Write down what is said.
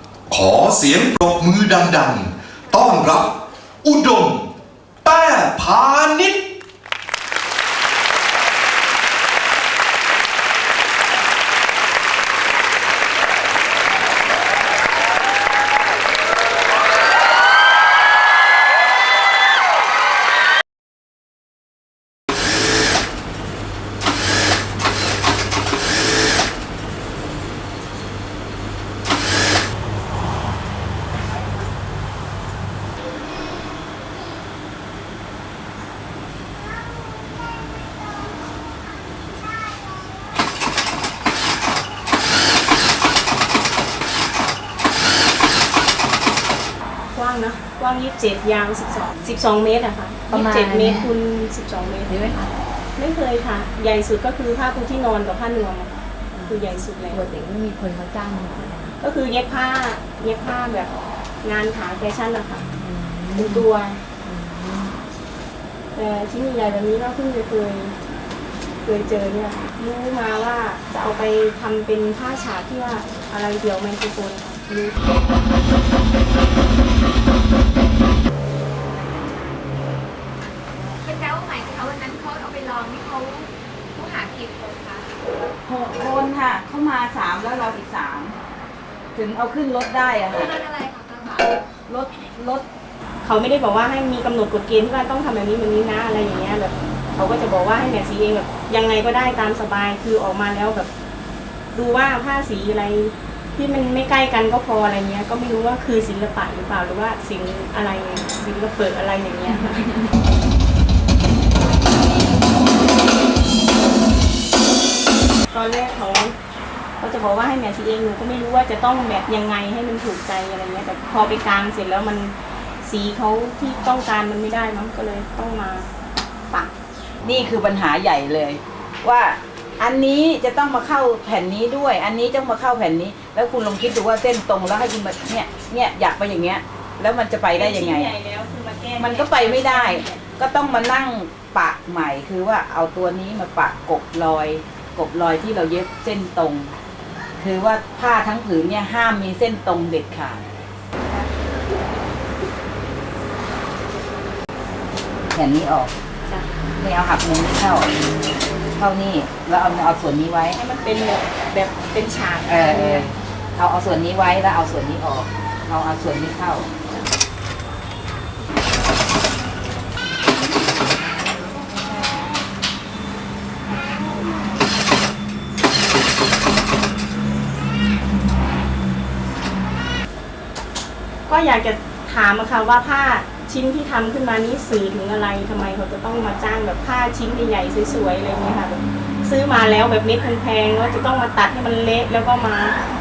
มือดังๆ ต้อนรับ อุดม แต้พาณิชย์ ก ว้างนะกว้าง27ยาว12 12เมตรอะค่ะประมาณ27เมตรคูณ12เมตรหรือไหมคะไม่เคยค่ะ ใหญ่สุดก็คือผ้าปูที่นอนกับผ้านวมอะค่ะคือใหญ่สุดแล้วปกติไม่มีคนมาจ้างมานะคะก็คือเย็บผ้าเย็บผ้าแบบงานขาแฟชั่นอะค่ะเป็นตัว แต่ชิ้นใหญ่ๆแบบนี้ก็เพิ่งจะเคยเคยเจอเนี่ยค่ะรู้มาว่าจะเอาไปทำเป็นผ้าฉาบที่ว่าอะไรเดี่ยวไมโครโฟนค่ะรู้ เป็นแปลว่าหมายถึงว่าวันนั้นเขาเอาไปลองนี่เขาผู้หากี่คนคะหกคนค่ะ เข้ามาสามแล้วเราอีกสามถึงเอาขึ้นรถได้อะคือค่ะรถอะไรคะกระบะรถรถเขาไม่ได้บอกว่าให้มีกำหนดกฎเกณฑ์ที่ว่าต้องทำแบบนี้แบบนี้นะอะไรอย่างเงี้ยแบบเขาก็จะบอกว่าให้แมทสีเองแบบยังไงก็ได้ตามสบายคือออกมาแล้วแบบ ดูว่าผ้าสีอะไร ที่มันไม่ใกล้กันก็พออะไรเงี้ย ก็ไม่รู้ว่าคือศิลปะหรือเปล่าหรือว่าสิ่งอะไรศิลปะอะไรอย่างเงี้ยค่ะตอนแรกเขาเขาจะบอกว่าให้แมทสีเองหนูก็ไม่รู้ว่าจะต้องแบบยังไงให้มันถูกใจอะไรเงี้ยแต่พอไปกลางเสร็จแล้วมันสีเขาที่ต้องการมันไม่ได้มั้งก็เลยต้องมาปักนี่คือปัญหาใหญ่เลยว่า อันนี้จะต้องมาเข้าแผ่นนี้ด้วย อันนี้ต้องมาเข้าแผ่นนี้ แล้วคุณลองคิดดูว่าเส้นตรงแล้วให้คุณมาเนี่ยเนี่ยอยากไปอย่างเงี้ย แล้วมันจะไปได้ยังไง ชิ้นใหญ่แล้วคือมาแก้มันก็ไปไม่ได้ ก็ต้องมานั่งปะใหม่คือว่าเอาตัวนี้มาปะกบรอย กบรอยที่เราเย็บเส้นตรง คือว่าผ้าทั้งผืนเนี่ยห้ามมีเส้นตรงเด็ดขาดแผ่นนี้ออกจ้ะนี่เอาหักมุมนี้เข้า เข้านี่แล้วเอาเอาส่วนนี้ไว้ ให้มันเป็นแบบแบบเป็นฉากเออเออเอาเอาส่วนนี้ไว้แล้วเอาส่วนนี้ออก เอาเอาส่วนนี้เข้า ก็อยากจะถามอะค่ะว่าผ้า ชิ้นที่ทำขึ้นมานี้สื่อถึงอะไรทำไมเขาจะต้องมาจ้างแบบผ้าชิ้นใหญ่ๆสวยๆอะไรเงี้ยค่ะแบบซื้อมาแล้วแบบเม็ดแพงๆแล้วจะต้องมาตัดให้มันเละแล้วก็มา